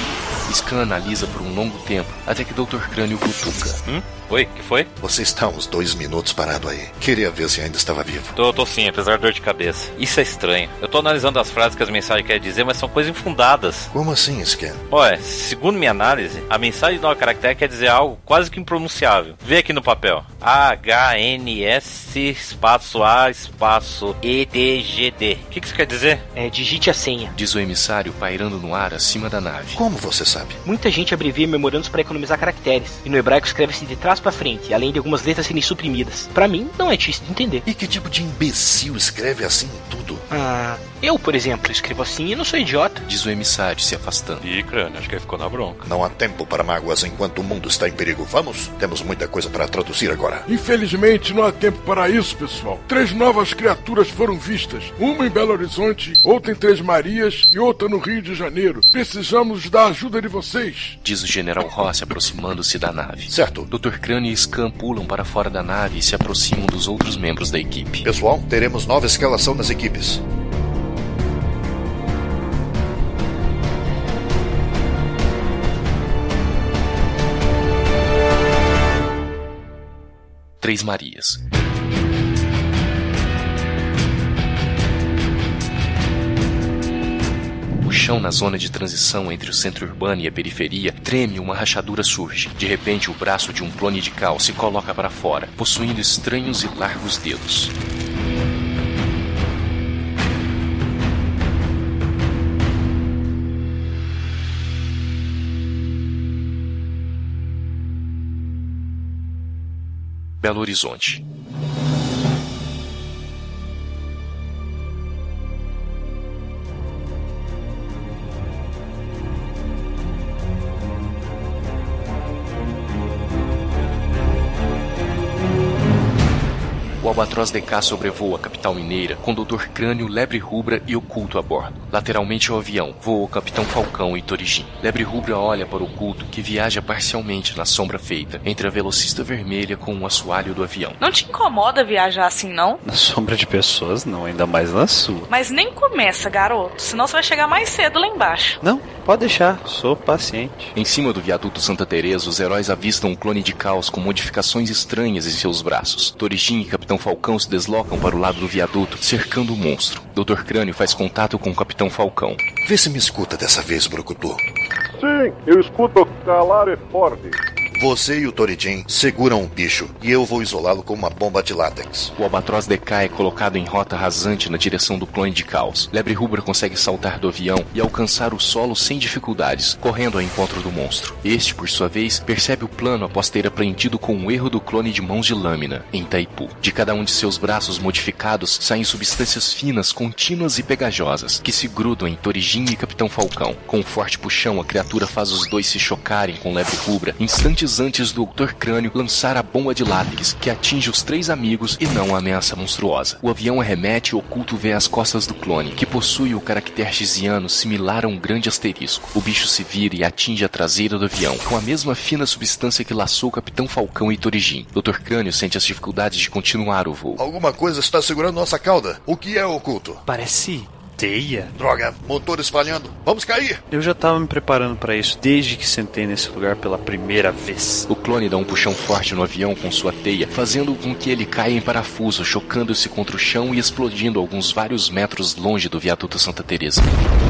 Scan analisa por um longo tempo, até que Dr. Crânio cutuca. Hum? Oi, que foi? Você está uns dois minutos parado aí. Queria ver se ainda estava vivo. Tô, tô sim, apesar da dor de cabeça. Isso é estranho. Eu tô analisando as frases que as mensagens querem dizer, mas são coisas infundadas. Como assim, Scan? Olha, segundo minha análise, a mensagem de nova caractere quer dizer algo quase que impronunciável. Vê aqui no papel. H-N-S espaço A espaço E-D-G-D. O que, que isso quer dizer? É, digite a senha. Diz o emissário pairando no ar acima da nave. Como você sabe? Muita gente abrevia memorandos para economizar caracteres. E no hebraico escreve-se de trás para frente, além de algumas letras serem suprimidas. Para mim, não é difícil de entender. E que tipo de imbecil escreve assim tudo? Ah, eu, por exemplo, escrevo assim e não sou idiota. Diz o emissário se afastando. Ih, crânio, acho que ele ficou na bronca. Não há tempo para mágoas enquanto o mundo está em perigo. Vamos? Temos muita coisa para traduzir agora. Infelizmente, não há tempo para isso, pessoal. Três novas criaturas foram vistas. Uma em Belo Horizonte, outra em Três Marias e outra no Rio de Janeiro. Precisamos da ajuda de vocês. Diz o General Ross aproximando-se da nave. Certo. Dr. Crânio e Scan pulam para fora da nave e se aproximam dos outros membros da equipe. Pessoal, teremos nova escalação nas equipes. Três Marias. Chão na zona de transição entre o centro urbano e a periferia treme uma rachadura surge. De repente, o braço de um clone de cal se coloca para fora, possuindo estranhos e largos dedos. Belo Horizonte. Albatroz DK sobrevoa a capital mineira com Dr. Crânio, Lebre Rubra e Oculto a bordo. Lateralmente ao avião, voa o Capitão Falcão e Torijin. Lebre Rubra olha para o Oculto, que viaja parcialmente na sombra feita entre a velocista vermelha com o assoalho do avião. Não te incomoda viajar assim, não? Na sombra de pessoas, não, ainda mais na sua. Mas nem começa, garoto, senão você vai chegar mais cedo lá embaixo. Não, pode deixar, sou paciente. Em cima do viaduto Santa Teresa, os heróis avistam um clone de caos com modificações estranhas em seus braços. Torijin e Capitão Falcão se deslocam para o lado do viaduto, cercando o monstro. Dr. Crânio faz contato com o Capitão Falcão. Vê se me escuta dessa vez, Brucutu. Sim, eu escuto calar é forte. Você e o Torijin seguram um bicho e eu vou isolá-lo com uma bomba de látex. O Albatroz decai colocado em rota rasante na direção do clone de caos. Lebre Rubra consegue saltar do avião e alcançar o solo sem dificuldades, correndo ao encontro do monstro. Este, por sua vez, percebe o plano após ter aprendido com o erro do clone de mãos de lâmina, em Taipu. De cada um de seus braços modificados saem substâncias finas, contínuas e pegajosas, que se grudam em Torijin e Capitão Falcão. Com um forte puxão, a criatura faz os dois se chocarem com Lebre Rubra, instantes antes do Dr. Crânio lançar a bomba de látex, que atinge os três amigos e não a ameaça monstruosa. O avião arremete e oculto vê as costas do clone, que possui o caractere xiziano similar a um grande asterisco. O bicho se vira e atinge a traseira do avião, com a mesma fina substância que laçou o Capitão Falcão e Torijin. Dr. Crânio sente as dificuldades de continuar o voo. Alguma coisa está segurando nossa cauda. O que é oculto? Parece teia. Droga, motores falhando. Vamos cair! Eu já tava me preparando para isso desde que sentei nesse lugar pela primeira vez. O clone dá um puxão forte no avião com sua teia, fazendo com que ele caia em parafuso, chocando-se contra o chão e explodindo alguns vários metros longe do viaduto Santa Teresa.